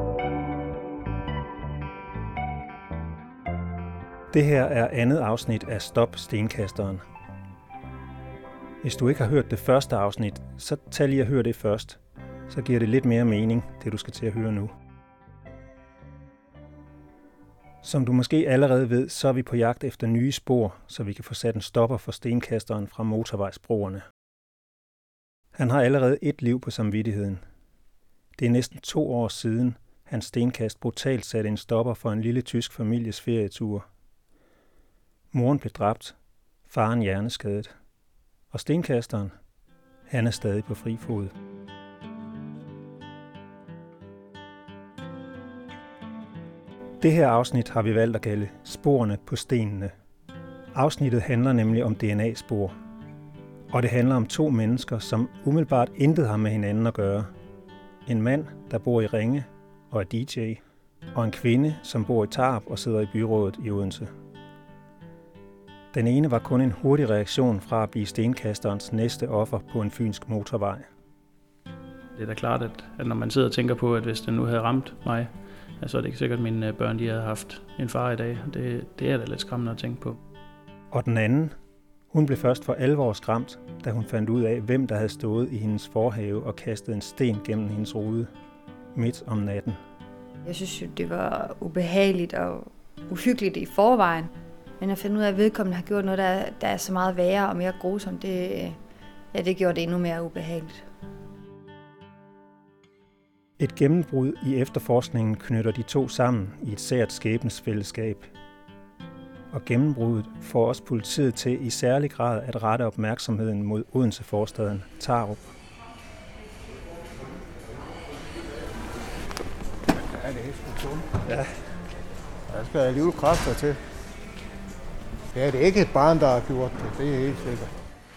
Det her er andet afsnit af Stop Stenkasteren. Hvis du ikke har hørt det første afsnit, så tag lige at høre det først. Så giver det lidt mere mening, det du skal til at høre nu. Som du måske allerede ved, så er vi på jagt efter nye spor, så vi kan få sat en stopper for stenkasteren fra motorvejsbroerne. Han har allerede et liv på samvittigheden. Det er næsten to år siden, hans stenkast brutalt satte en stopper for en lille tysk families ferietur. Moren blev dræbt, faren hjerneskadet. Og stenkasteren, han er stadig på fri fod. Det her afsnit har vi valgt at kalde Sporene på stenene. Afsnittet handler nemlig om DNA-spor. Og det handler om to mennesker, som umiddelbart intet har med hinanden at gøre. En mand, der bor i Ringe og er DJ, og en kvinde, som bor i Tarp og sidder i byrådet i Odense. Den ene var kun en hurtig reaktion fra at blive stenkasterens næste offer på en fynsk motorvej. Det er da klart, at, at når man sidder og tænker på, at hvis den nu havde ramt mig, så er det ikke sikkert, at mine børn de havde haft en far i dag. Det, det er da lidt skræmmende at tænke på. Og den anden, hun blev først for alvor skræmt, da hun fandt ud af, hvem der havde stået i hendes forhave og kastet en sten gennem hendes rude midt om natten. Jeg synes jo, det var ubehageligt og uhyggeligt i forvejen. Men at finde ud af, at vedkommende har gjort noget, der, der er så meget værre og mere grusomt, det, ja, det gjorde det endnu mere ubehageligt. Et gennembrud i efterforskningen knytter de to sammen i et sært skæbnesfællesskab. Og gennembruddet får også politiet til i særlig grad at rette opmærksomheden mod Odense-forstaden Tarup. Ja, det er sgu. Ja. Der skal alligevel kræfter til. Ja, det er ikke et barn, der har gjort det. Det er helt sikkert.